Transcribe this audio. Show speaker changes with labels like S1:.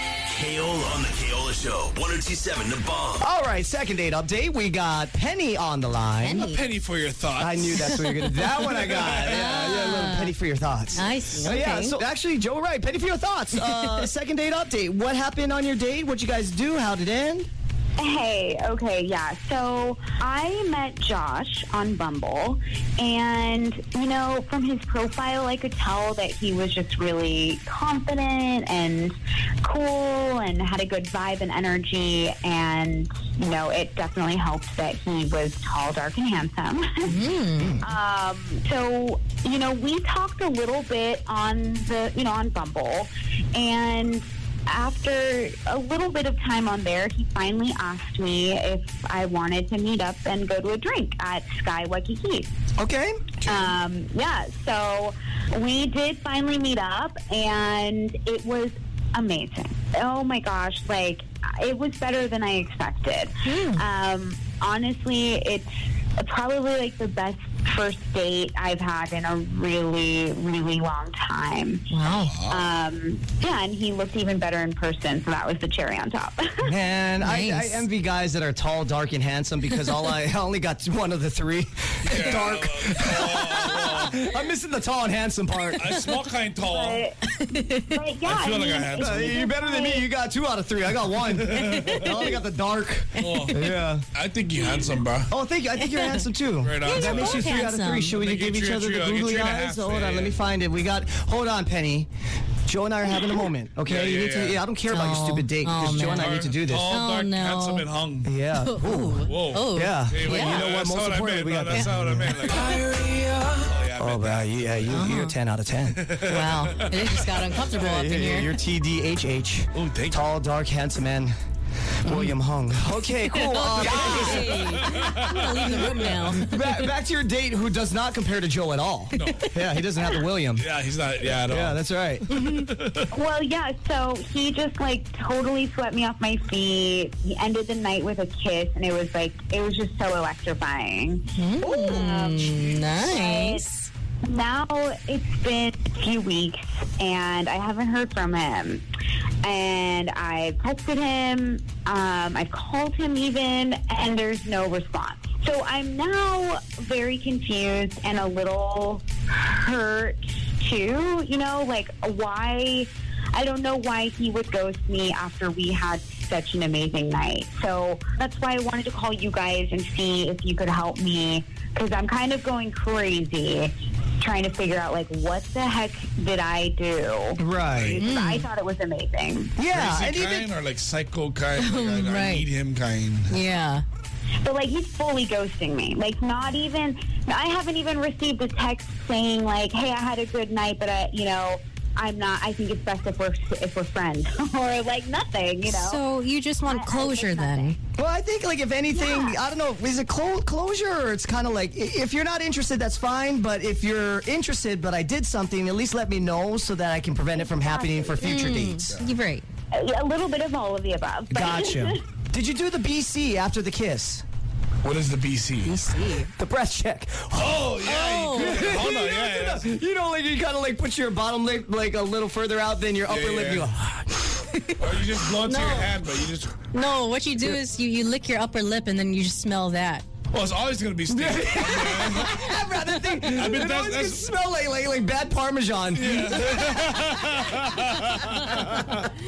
S1: Kaola on the Kaola Show. 1027 The Bomb.
S2: All right, second date update. We got Penny on the line.
S3: Penny.
S4: Penny for your thoughts.
S2: I knew that's what you're gonna. That one I got. Yeah, yeah, a little penny for your thoughts.
S3: Nice.
S2: So, yeah.
S3: Ah. Okay.
S2: So actually, Joe, right? Penny for your thoughts. Uh, second date update. What happened on your date? What you guys do? How did it end?
S5: Hey, okay, yeah. So I met Josh on Bumble, and, you know, from his profile, I could tell that he was just really confident and cool and had a good vibe and energy. And, you know, it definitely helped that he was tall, dark, and handsome. Um, so, you know, we talked a little bit on the, you know, on Bumble. And after a little bit of time on there, he finally asked me if I wanted to meet up and go to a drink at Sky Waikiki.
S2: Okay.
S5: Um, yeah, so we did finally meet up, and it was amazing. Oh my gosh, like it was better than I expected. Um, honestly, it's probably like the best first date I've had in a really, really long time.
S3: Wow.
S5: Um, yeah, and he looked even better in person, so that was the cherry on top.
S2: Man, I, I
S3: Nice.
S2: envy guys that are tall, dark, and handsome because all I, I only got one of the three. dark. I'm missing the tall and handsome part.
S4: A small kind tall.
S5: but, but yeah,
S4: I feel like I
S5: mean,
S4: had
S5: it-
S2: Uh, you're better than me. You got two out of three. I got one. I only got the dark.
S4: Oh,
S2: Yeah.
S4: I think you handsome, bro.
S2: Oh, thank you. I think you're handsome too.
S4: Right on. Yeah,
S2: That
S4: you're
S2: makes you
S3: both
S2: three out of three.
S3: handsome.
S2: Should we
S4: Make
S2: give
S4: it
S2: each
S4: three,
S2: other
S4: three,
S2: the
S4: I'll get
S2: googly
S4: three and a
S2: eyes?
S4: half.
S2: Hold
S4: Yeah,
S2: on, let me
S4: yeah.
S2: find it. We got. Hold on, Penny. Joe and I are having a moment. Okay.
S4: Yeah,
S2: you
S4: yeah,
S2: need to.
S4: yeah.
S2: Yeah, I don't care about your
S3: Oh.
S2: stupid date because
S3: Oh,
S2: Joe and I
S3: man.
S2: need to do this.
S4: Tall,
S3: Oh,
S4: dark,
S3: no.
S4: handsome, and hung.
S2: Yeah.
S4: Whoa.
S3: Oh.
S2: Yeah.
S4: Hey, wait,
S3: Yeah.
S4: you know what? Most importantly, we got
S2: that.
S4: that's how I meant. Like, oh, yeah, I
S2: Oh,
S4: meant that.
S2: wow. Yeah, you, you're a 10 out of 10.
S3: Wow. It just got uncomfortable up in
S2: Yeah,
S3: here.
S2: you're TDHH.
S4: Oh, thank you.
S2: Tall, dark, handsome man. William Hung. Okay,
S3: Oh,
S2: cool. Uh,
S3: Hey. I'm gonna leave the room now.
S2: back, back to your date who does not compare to Joe at all. No. Yeah, he doesn't have the William.
S4: Yeah, he's not. Yeah, I don't.
S2: Yeah, that's right.
S5: Well, yeah, so he just like totally swept me off my feet. He ended the night with a kiss, and it was like, it was just so electrifying.
S3: Nice.
S5: Now it's been a few weeks, and I haven't heard from him. And I've texted him, um, I've called him even, and there's no response. So I'm now very confused and a little hurt too. You know, like why? I don't know why he would ghost me after we had such an amazing night. So that's why I wanted to call you guys and see if you could help me because I'm kind of going crazy trying to figure out like what the heck did I do?
S2: Right.
S5: I thought it was amazing.
S2: Yeah, and
S4: Crazy
S2: even
S4: kind or like psycho kind, like, I, I
S3: Right.
S4: need him kind.
S3: Yeah.
S5: But like he's fully ghosting me. Like not even I haven't even received a text saying like, "Hey, I had a good night, but I, you know, I'm not. I think it's best if we're if we're friends or like nothing, you know."
S3: So you just want
S5: I- I
S3: closure
S5: think
S3: then?
S5: nothing.
S2: Well, I think like if anything, I don't know, is it clo- closure or it's kind of like i- if you're not interested, that's fine. But if you're interested, but I did something, at least let me know so that I can prevent it from happening for future dates.
S4: Mm.
S3: You're right.
S5: a little bit of all of the above. but-
S2: Gotcha. Did you do the BC after the kiss?
S4: What is the BC?
S3: See.
S2: The breath check.
S4: Oh yeah,
S3: Oh.
S4: you could- hold on, yeah, yeah.
S2: You know, like you kind of like put your bottom lip like a little further out than your upper
S4: yeah,
S2: lip.
S4: yeah.
S2: You go, "Ah,
S4: Or you just blow it to your
S3: No.
S4: hand, but you just.
S3: No, what you do is you, you lick your upper lip and then you just smell that.
S4: Well, it's always gonna be stinky.
S2: I'd rather think. I
S4: mean,
S2: mean, it
S4: that's-
S2: always can
S4: that's-
S2: smell like, like like bad Parmesan.